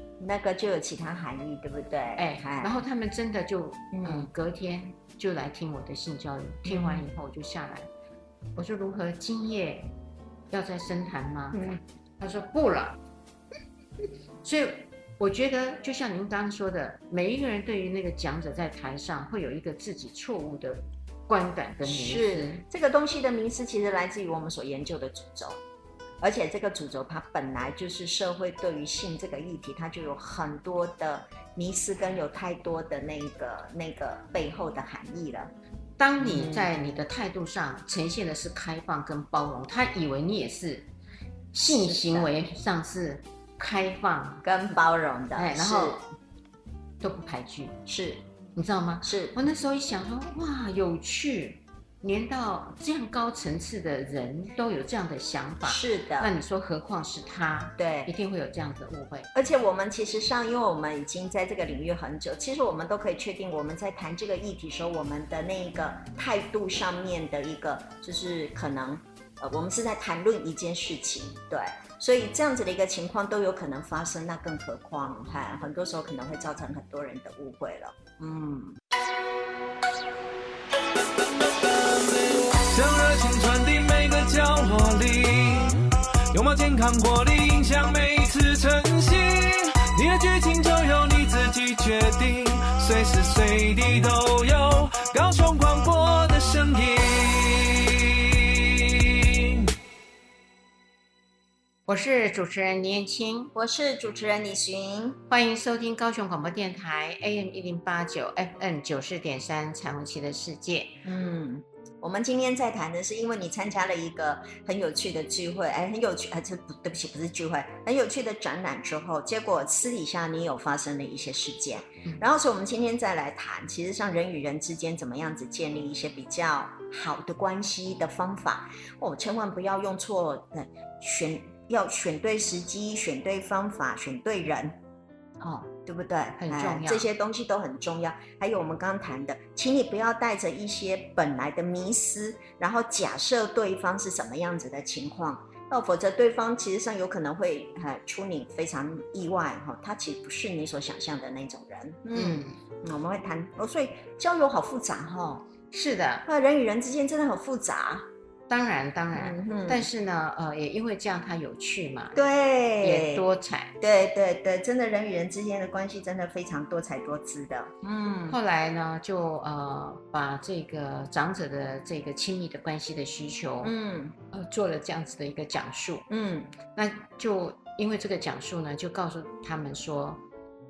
那个就有其他含义，对不对？哎，然后他们真的就嗯，隔天就来听我的性教育，听完以后就下来。我说如何？今夜要再深谈吗？嗯，他说不了。所以我觉得，就像您刚刚说的，每一个人对于那个讲者在台上会有一个自己错误的观感跟迷思。是这个东西的迷思，其实来自于我们所研究的主轴。而且这个主轴，它本来就是社会对于性这个议题，它就有很多的迷失，跟有太多的那个那个背后的含义了。当你在你的态度上呈现的是开放跟包容，他以为你也是性行为上是开放跟包容的，哎，然后都不排拒，是，你知道吗？是我那时候一想说，哇，有趣。连到这样高层次的人都有这样的想法，是的。那你说，何况是他？对，一定会有这样的误会。而且我们其实上，因为我们已经在这个领域很久，其实我们都可以确定，我们在谈这个议题时候，我们的那一个态度上面的一个，就是可能，呃，我们是在谈论一件事情，对。所以这样子的一个情况都有可能发生，那更何况，你看，很多时候可能会造成很多人的误会了。嗯。传递每个角落里，拥抱健康活力，影响每一次晨曦。你的剧情就由你自己决定，随时随地都有高雄广播的声音。我是主持人倪燕青，我是主持人李寻，欢迎收听高雄广播电台 AM 一零八九 FM 九四点三彩虹旗的世界。嗯。我们今天在谈的是，因为你参加了一个很有趣的聚会，哎，很有趣，哎，这不对不起，不是聚会，很有趣的展览之后，结果私底下你有发生了一些事件，嗯、然后所以我们今天再来谈，其实像人与人之间怎么样子建立一些比较好的关系的方法，哦，千万不要用错，选要选对时机，选对方法，选对人，哦。对不对？很重要，哎，这些东西都很重要。还有我们刚刚谈的，请你不要带着一些本来的迷思，然后假设对方是什么样子的情况，那否则对方其实上有可能会呃出你非常意外哈，他其实不是你所想象的那种人。嗯，嗯，我们会谈哦，所以交友好复杂哈。是的，那人与人之间真的很复杂。当然，当然，嗯、但是呢，呃，也因为这样它有趣嘛，对，也多彩，对对对，真的人与人之间的关系真的非常多彩多姿的。嗯，后来呢，就呃把这个长者的这个亲密的关系的需求，嗯，呃做了这样子的一个讲述，嗯，那就因为这个讲述呢，就告诉他们说，